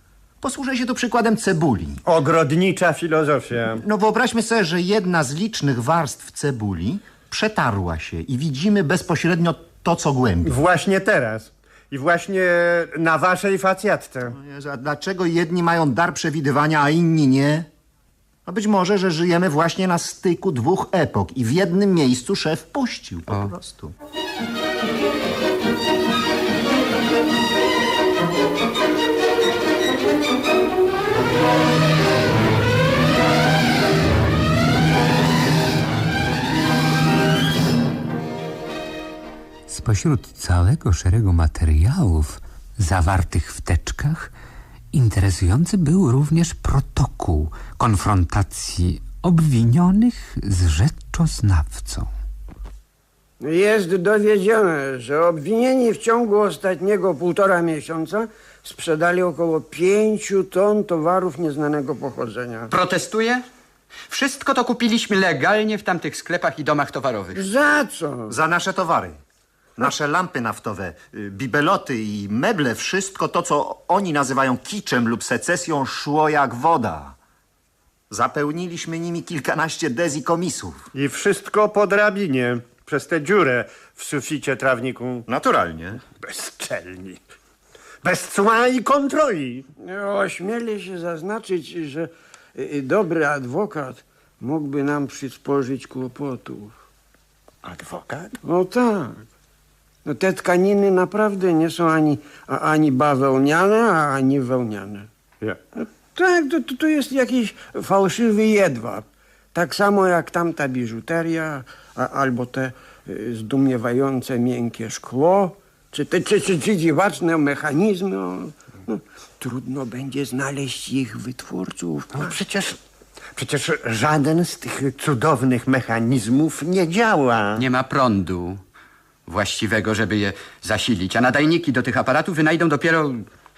Posłużę się tu przykładem cebuli. Ogrodnicza filozofia. No wyobraźmy sobie, że jedna z licznych warstw cebuli przetarła się i widzimy bezpośrednio to, co głębiej. Właśnie teraz. I właśnie na waszej facjatce. Jezu, A dlaczego jedni mają dar przewidywania, a inni nie? No być może, że żyjemy właśnie na styku dwóch epok i w jednym miejscu szef puścił po prostu. Spośród całego szeregu materiałów zawartych w teczkach interesujący był również protokół konfrontacji obwinionych z rzeczoznawcą. Jest dowiedzione, że obwinieni w ciągu ostatniego półtora miesiąca sprzedali około pięciu ton towarów nieznanego pochodzenia. Protestuję? Wszystko to kupiliśmy legalnie w tamtych sklepach i domach towarowych. Za co? Za nasze towary. Nasze lampy naftowe, y, bibeloty i meble, wszystko to, co oni nazywają kiczem lub secesją, szło jak woda. Zapełniliśmy nimi kilkanaście dez i komisów. I wszystko po drabinie. Przez tę dziurę w suficie trawniku. Naturalnie. Bezczelni. Bez cła i kontroli. Ośmielę się zaznaczyć, że y, y, dobry adwokat mógłby nam przysporzyć kłopotów. Adwokat? No tak. No te tkaniny naprawdę nie są ani, a- ani bawełniane, a ani wełniane. Ja. No Tak, to, to, to jest jakiś fałszywy jedwab. Tak samo jak tamta biżuteria, a, albo te y, zdumiewające miękkie szkło, czy te czy, czy, czy dziwaczne mechanizmy. O, no, trudno będzie znaleźć ich wytwórców. No przecież, przecież żaden z tych cudownych mechanizmów nie działa. Nie ma prądu właściwego, żeby je zasilić, a nadajniki do tych aparatów wynajdą dopiero